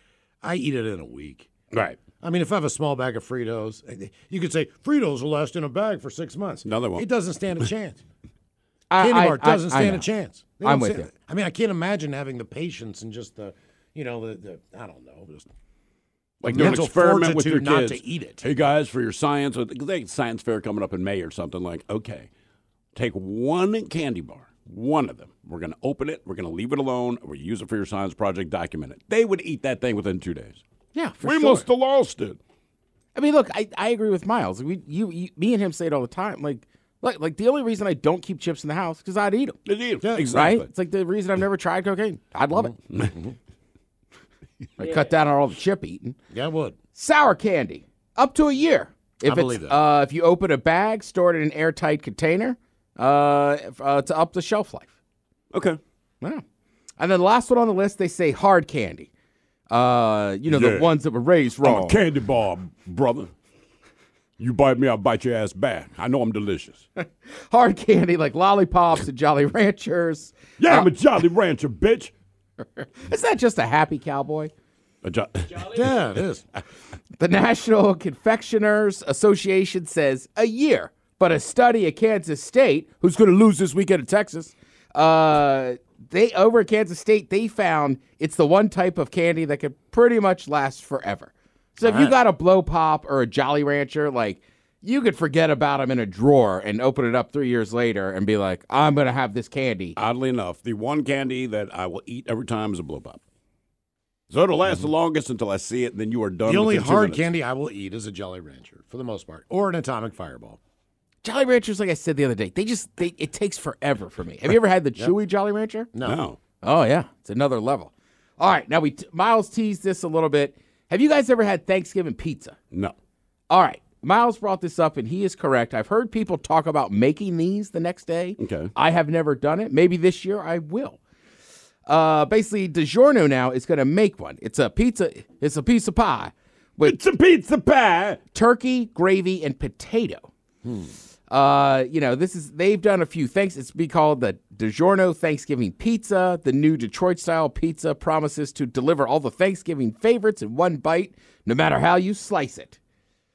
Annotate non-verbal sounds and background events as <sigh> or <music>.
I eat it in a week. Right. I mean, if I have a small bag of Fritos, eh, you could say Fritos will last in a bag for six months. No, they won't. It doesn't stand <laughs> a chance. I- Candy I- bar I- doesn't I stand a know. chance. They I'm don't with stand- you. I mean, I can't imagine having the patience and just the, you know, the, the I don't know, just Like the do an mental experiment with your fortitude kids. not to eat it. Hey guys, for your science, with- 'cause they have science fair coming up in May or something. Like, okay, take one candy bar, one of them. We're gonna open it. We're gonna leave it alone. Or we use it for your science project. Document it. They would eat that thing within two days. Yeah, for we sure. must have lost it. I mean, look, I, I agree with Miles. We you, you me and him say it all the time. Like, like, like the only reason I don't keep chips in the house because I'd eat them. It is. Yeah. exactly. Right? It's like the reason I've never tried cocaine. I'd love it. Mm-hmm. <laughs> <laughs> I cut down on all the chip eating. Yeah, I would. Sour candy, up to a year. If it's, believe that. Uh, if you open a bag, store it in an airtight container uh, f- uh, to up the shelf life. Okay. Wow. And then the last one on the list, they say hard candy. Uh, you know, Yeah. the ones that were raised I'm wrong. a candy bar, brother. You bite me, I'll bite your ass back. I know I'm delicious. hard candy like lollipops and Jolly Ranchers. Yeah, I'm a Jolly Rancher, bitch. Is that just a happy cowboy? A jo- <laughs> Yeah, it is. The National Confectioners Association says a year, but a study at Kansas State, who's going to lose this weekend at Texas, uh, they over at Kansas State they found it's the one type of candy that could pretty much last forever. So if you got a blow pop or a Jolly Rancher, like you could forget about them in a drawer and open it up three years later and be like, I'm going to have this candy. Oddly enough, the one candy that I will eat every time is a blow pop. So it'll last the longest until I see it, and then you are done. Mm-hmm. The only within two hard minutes. candy I will eat is a Jolly Rancher, for the most part, or an Atomic Fireball. Jolly Ranchers, like I said the other day, they just they, it takes forever for me. Have you ever had the chewy Jolly Rancher? No. Oh yeah, it's another level. All right, now we t- Miles teased this a little bit. Have you guys ever had Thanksgiving pizza? No. All right, Miles brought this up and he is correct. I've heard people talk about making these the next day. Okay. I have never done it. Maybe this year I will. Uh, basically, DiGiorno now is going to make one. It's a pizza. It's a piece of pie with It's a pizza pie. Hmm. turkey, gravy, and potato. Uh, you know, this is they've done a few things. It's be called the DiGiorno Thanksgiving Pizza. The new Detroit style pizza promises to deliver all the Thanksgiving favorites in one bite, no matter how you slice it.